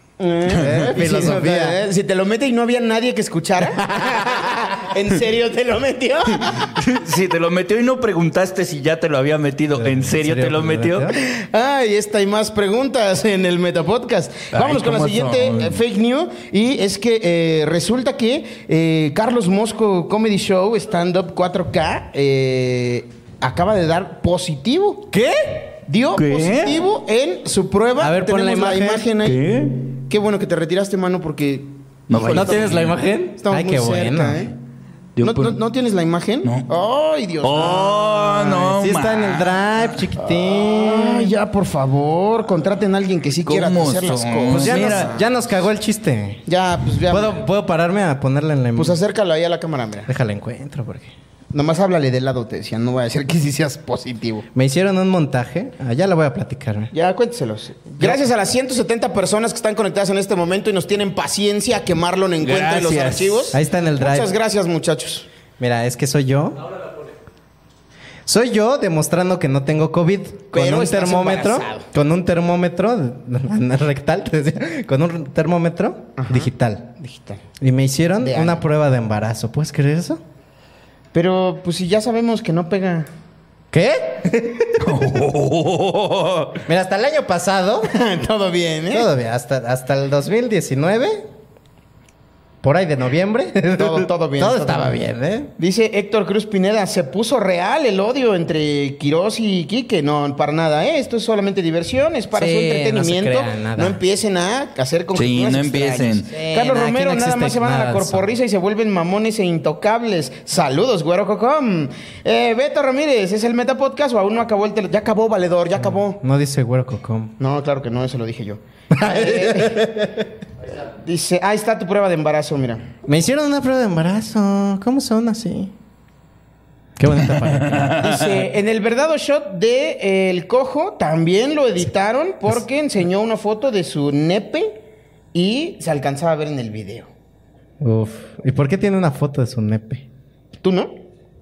Eh, filosofía. sí, o sea, eh, Si te lo mete y no había nadie que escuchara. ¿En serio te lo metió? Si te lo metió y no preguntaste si ya te lo había metido, ¿en serio, te lo metió? Ay, esta y más preguntas en el Metapodcast. Ay, Vamos con la ¿cómo siguiente son? eh, fake news. Y es que eh, resulta que eh, Carlos Mosco Comedy Show Stand Up 4K eh, acaba de dar positivo. ¿Qué? Dio ¿Qué? positivo en su prueba. A ver, pon la Tenemos imagen. ahí. ¿Qué? Qué bueno que te retiraste, mano, porque. No, Híjole, ¿no estamos- tienes la imagen? Estamos Ay, muy qué cerca, bueno. ¿eh? Yo ¿No, por- no, no tienes la imagen? No. ¡Ay, Dios! Oh, no. Sí está en el ma. drive, Ay, chiquitín. ya, por favor, contraten a alguien que sí quiera ¿Cómo hacer las son? cosas. Pues ya, Mira. nos, ya nos cagó el chiste. Ya, pues ya. ¿Puedo, ¿Puedo pararme a ponerla en la em- Pues acércalo ahí a la cámara, mira. Déjala encuentro porque... Nomás háblale de lado, te decían. No voy a decir que sí seas positivo. Me hicieron un montaje. Ah, ya la voy a platicar. ¿eh? Ya, cuénteselos. Gracias a las 170 personas que están conectadas en este momento y nos tienen paciencia a que Marlon encuentre los Gracias. archivos. Ahí está en el drive. Muchas gracias, muchachos. Mira, es que soy yo. Soy yo demostrando que no tengo COVID Pero con un estás termómetro, embarazado. con un termómetro rectal, te decía, con un termómetro digital. Digital. Y me hicieron De una año. prueba de embarazo. ¿Puedes creer eso? Pero, pues si ya sabemos que no pega. ¿Qué? Mira, hasta el año pasado, Todo bien, ¿eh? todavía, hasta, hasta el 2019, por ahí de noviembre, Todo- todo bien, Todo, todo estaba bien. bien, ¿eh? Dice Héctor Cruz Pineda, se puso real el odio entre Quirós y Quique. No, para nada, ¿eh? Esto es solamente diversión, es para Sí, su no se entretenimiento. No, crean nada. empiecen a hacer conjeturas no extrañas. empiecen. Sí, Carlos no, aquí Romero, no nada existe más se van a la nada de eso. corporrisa y se vuelven mamones e intocables. Saludos, güero cocom. Eh, Beto Ramírez, ¿es el Metapodcast o aún no acabó el tele- Ya acabó, valedor, ya acabó. No dice güero cocom. No, claro que no, eso lo dije yo. Eh, dice, ahí está tu prueba de embarazo, mira. Me hicieron una prueba de embarazo. ¿Cómo son así? Qué bonita pareja. Dice, en el verdadero shot de eh, El Cojo también lo editaron porque enseñó una foto de su nepe y se alcanzaba a ver en el video. Uf. ¿Y por qué tiene una foto de su nepe? ¿Tú no?